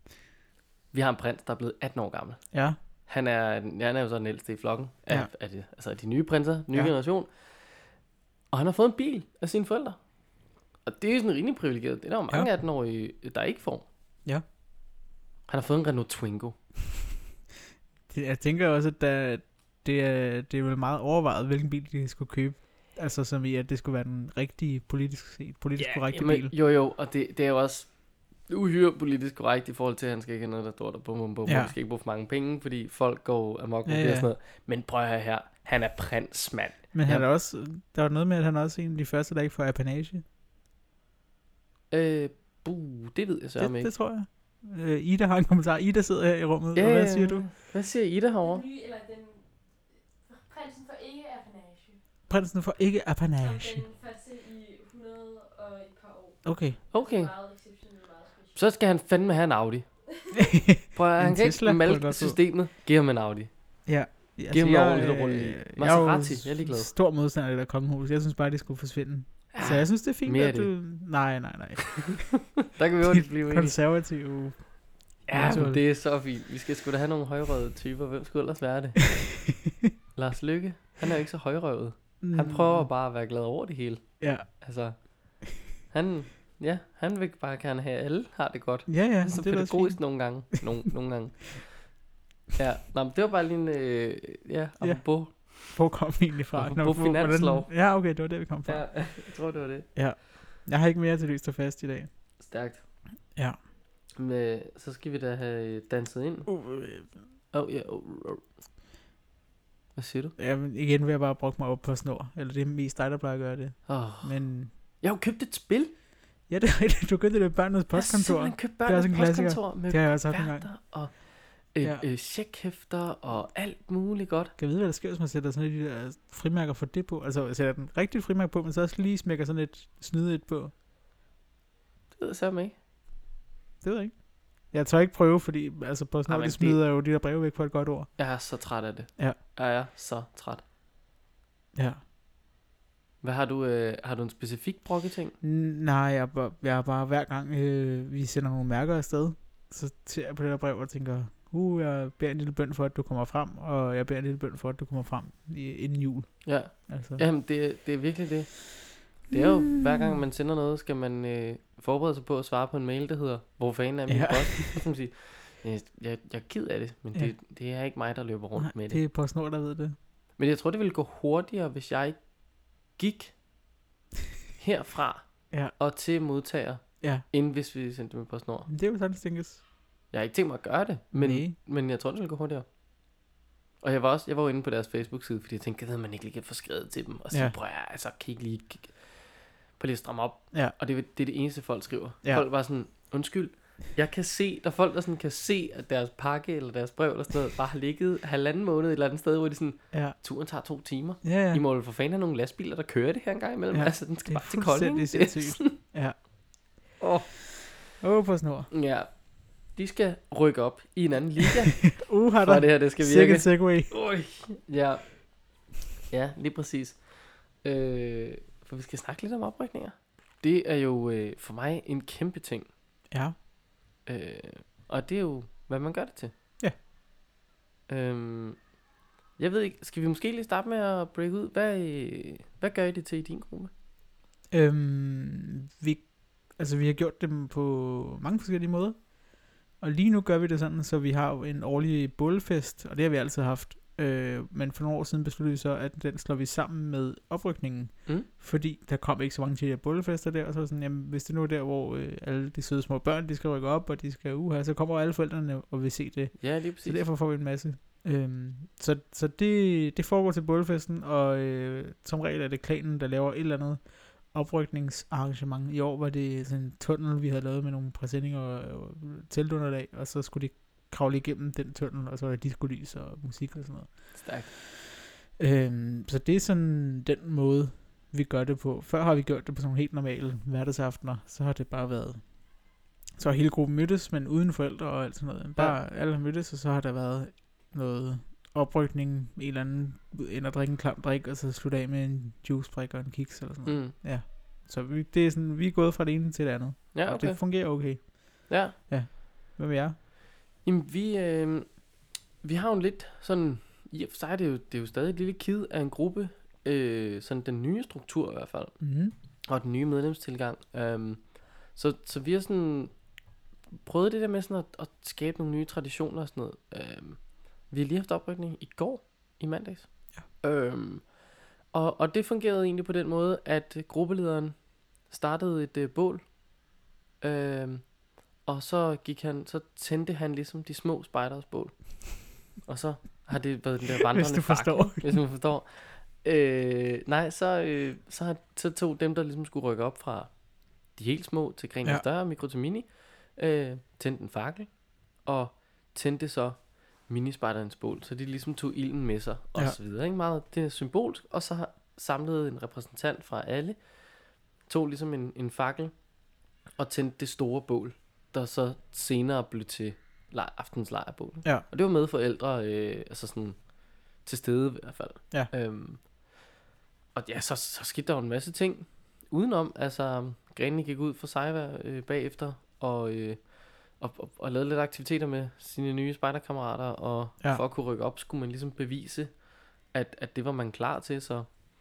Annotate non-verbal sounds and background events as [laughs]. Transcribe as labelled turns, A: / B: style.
A: Vi har en prins, der er blevet 18 år gammel.
B: Ja,
A: Han er, han er jo så den ældste i flokken af,
B: Ja.
A: ja. af, de, altså af de nye prinser, den nye
B: Ja.
A: ja. generation. Og han har fået en bil af sine forældre. Og det er jo sådan rimelig privilegeret. Det er der jo mange 18-årige, der ikke får.
B: Ja.
A: Han har fået en Renault Twingo.
B: Det, jeg tænker også, at der, det, er, det er vel meget overvejet, hvilken bil de skulle købe. Altså som i, at det skulle være den rigtige politisk set, politisk yeah, korrekte
A: jamen,
B: bil.
A: Jo, jo, og det, det er jo også uhyre politisk korrekt i forhold til, at han skal ikke have noget, der står der bum, bum, bum.
B: Ja.
A: Ja. Han skal ikke bruge for mange penge, fordi folk går amok med
B: Ja,
A: det
B: ja.
A: og sådan noget. Men prøv at høre her. Han er prins, mand.
B: Men han
A: ja.
B: er også, der var noget med, at han er også en af de første, der ikke får apanage.
A: Øh, buh, det ved jeg så
B: Det,
A: ikke.
B: det tror jeg. Øh, Ida har en kommentar. Ida sidder her i rummet. Yeah, og hvad siger du?
A: Hvad siger Ida herovre?
C: Den nye, eller den... Prinsen får ikke apanage.
B: Prinsen får ikke
C: Som
B: apanage.
C: den første i 100 og et par år.
B: Okay.
A: Okay.
C: Meget exceptionelt, meget specielt.
A: Så skal han fandme have en Audi. [laughs] Prøv at,
B: En
A: han kan
B: Tesla
A: ikke
B: kunne det
A: malke
B: godt få.
A: systemet. Giv ham en Audi.
B: Altså,
A: Giv mig ordentligt at rulle i.
B: jeg er
A: Maserati, jeg er
B: jo
A: ligeglad.
B: stor modstander af det der kongehus. Jeg synes bare, det skulle forsvinde.
A: Ah.
B: Så jeg synes, det er fint,
A: mere
B: at
A: af
B: du... Nej, nej, nej.
A: Der kan vi hurtigt blive enige.
B: Konservative
A: Ja,
B: konservativt.
A: men det er så fint. Vi skal sgu da have nogle højrøvede typer. Hvem skulle ellers
B: [laughs]
A: være det? Lars Lykke, han er jo ikke så højrøvet.
B: Mm.
A: Han prøver bare at være glad over det hele.
B: Ja,
A: Altså, han, ja, han vil bare gerne have, at alle har det godt.
B: ja, ja
A: Han er så
B: det er da også
A: pædagogisk
B: fint.
A: nogle gange. Nogle, nogle gange. Ja, nå, men det var bare lige en, øh, ja, apropos.
B: Hvor kom vi egentlig fra?
A: Apropos
B: Nå, hvor- hvordan-
A: finanslov.
B: Ja, okay, det var der, vi kom fra.
A: Ja,
B: Ja.
A: jeg tror, det var det.
B: Jeg har ikke mere til løst og fast i dag.
A: Stærkt.
B: Ja.
A: Men, øh, så skal vi da have øh, danset ind.
B: Uh,
A: Åh, oh, ja. Oh, oh. Hvad siger du?
B: jamen, igen vil jeg bare bruge mig op på snor. Eller det er mest dig, der plejer at gøre det.
A: Oh.
B: Men
A: Jeg har jo købt et spil.
B: ja, det er rigtigt. Du købte det børnenes
A: Jeg har
B: postkontor.
A: simpelthen købt
B: Det er også en
A: børnene
B: klassiker.
A: postkontor med
B: Det har jeg også haft en gang.
A: værter og øh,
B: Ja.
A: ja. øh, checkhæfter og alt muligt godt.
B: Kan jeg vide, hvad der sker, hvis man sætter sådan lidt de der frimærker for det på? Altså, jeg sætter den rigtige frimærke på, men så også lige smækker sådan et snydet på.
A: Det ved jeg sammen ikke.
B: Det ved jeg ikke. Jeg tør ikke prøve, fordi altså, på snor,
A: Ej, men
B: de
A: det-
B: smider jo de der breve væk for et godt ord.
A: Jeg er så træt af det.
B: Ja.
A: Jeg er så træt.
B: Ja.
A: Hvad har du? Øh, har du en specifik brokketing?
B: N- Nej, jeg er, bare, jeg er bare hver gang, øh, vi sender nogle mærker afsted, så ser jeg på det der brev og tænker, uh, jeg beder en lille bøn for, at du kommer frem, og jeg beder en lille bøn for, at du kommer frem i, inden jul.
A: Ja.
B: Altså.
A: Jamen, det, det er virkelig det. Det er jo, hver gang man sender noget, skal man øh, forberede sig på at svare på en mail, der hedder, hvor fanden er min
B: Ja.
A: ja. post? [laughs] Så kan man sige, "Øh, jeg, jeg er ked af det, men
B: Ja.
A: ja. det, det er ikke mig, der løber rundt
B: Nej,
A: Nej, med det.
B: det er PostNord, der ved det.
A: Men jeg tror, det ville gå hurtigere, hvis jeg gik herfra
B: Ja.
A: og til modtager,
B: Ja.
A: end hvis vi sendte det med PostNord.
B: Men Det er jo sådan, det tænkes.
A: Jeg har ikke tænkt mig at gøre det, men,
B: Næ.
A: men jeg tror, det ville gå hurtigere. Og jeg var også jeg var jo inde på deres Facebook-side, fordi jeg tænkte, at man ikke lige kan få skrevet til dem. Og så
B: Ja.
A: ja. prøv at, altså, kan I ikke lige kigge- prøv lige at stramme op.
B: Ja.
A: Og det, er- det er det eneste, folk skriver.
B: Ja.
A: Ja. Folk var sådan, undskyld, jeg kan se, der er folk, der sådan kan se, at deres pakke eller deres brev eller sådan noget, bare har ligget halvanden måned et eller andet sted, hvor de sådan,
B: Ja.
A: turen tager to timer.
B: Ja, ja.
A: I må jo for fanden have nogle lastbiler, der kører det her en gang imellem.
B: Ja,
A: Ja, altså, den skal
B: det er
A: bare til Kolding.
B: fuldstændig sindssygt. Ja.
A: oh,
B: Åh, oh, PostNord.
A: ja. De skal rykke op i en anden liga,
B: [laughs] Uh, har
A: for
B: der.
A: at det her det skal
B: Sikkert
A: virke.
B: segway.
A: Ui, ja. ja, lige præcis. Øh, for vi skal snakke lidt om oprykninger. Det er jo øh, for mig en kæmpe ting.
B: Ja.
A: Øh, og det er jo, hvad man gør det til.
B: Ja.
A: Øhm, jeg ved ikke, skal vi måske lige starte med at break ud? Hvad, øh, hvad gør I det til i din gruppe?
B: Øhm, vi, altså, vi har gjort dem på mange forskellige måder. Og lige nu gør vi det sådan, så vi har jo en årlig bålfest, og det har vi altid haft. Øh, men for nogle år siden besluttede vi så, at den slår vi sammen med oprykningen.
A: Mm.
B: Fordi der kom ikke så mange til de her bålfester der, og så var sådan, jamen, hvis det nu er der, hvor øh, alle de søde små børn, de skal rykke op, og de skal uha, så kommer alle forældrene og vil se det.
A: Ja, lige præcis.
B: Så derfor får vi en masse. Øhm, så så det, det foregår til bålfesten, og øh, som regel er det klanen, der laver et eller andet oprykningsarrangement. I år var det sådan en tunnel, vi havde lavet med nogle præsendinger og, og teltunderlag, og så skulle de kravle igennem den tunnel, og så var der diskolys og musik og sådan noget.
A: Stærkt.
B: Øhm, så det er sådan den måde, vi gør det på. Før har vi gjort det på sådan nogle helt normale hverdagsaftener, så har det bare været... Så har hele gruppen mødtes, men uden forældre og alt sådan noget. Bare ja. alle har mødtes, og så har der været noget oprykning, en eller anden ind og drikke en klam drik, og så slutte af med en juicebrik og en kiks eller sådan noget. Mm.
A: Mm.
B: Så vi, det er sådan, vi er gået fra det ene til det andet.
A: Ja,
B: Og
A: okay.
B: det fungerer okay.
A: Ja.
B: Hvad med jer?
A: Jamen, vi, øh, vi har jo en lidt sådan... I og for sig er det jo, det er jo stadig et lille kid af en gruppe. Øh, sådan den nye struktur i hvert fald.
B: Mm-hmm.
A: Og den nye medlemstilgang. Øh, så, så vi har sådan prøvet det der med sådan at, at skabe nogle nye traditioner og sådan noget. Øh, vi har lige haft oprykning i går, i mandags. Ja. Øh, og, og det fungerede egentlig på den måde, at gruppelederen startede et øh, bål. Øh, og så gik han, så tændte han ligesom de små spejders bål. Og så har det været den der vandrende
B: [laughs] Hvis du
A: fakkel,
B: forstår.
A: [laughs] Hvis man forstår. Øh, nej, så, øh, så, har, så tog dem, der ligesom skulle rykke op fra de helt små til grenen
B: Ja.
A: ja. større, mikro til mini, øh, tændte en fakkel, og tændte så minispejderens bål, så de ligesom tog ilden med sig, og
B: Ja.
A: ja. så videre, ikke? Meget, det er symbolsk, og så har- samlede en repræsentant fra alle, tog ligesom en, en fakkel, og tændte det store bål, der så senere blev til lej, aftens lejrbål.
B: Ja.
A: Og det var med forældre, øh, altså sådan til stede i hvert fald.
B: Ja.
A: Øhm, og ja, så, så skete der jo en masse ting udenom. Altså, Grene gik ud for Sejva øh, bagefter, og, øh, og, og, og lavede lidt aktiviteter med sine nye spejderkammerater, og
B: Ja.
A: ja. for at kunne rykke op, skulle man ligesom bevise, at, at det var man klar til, så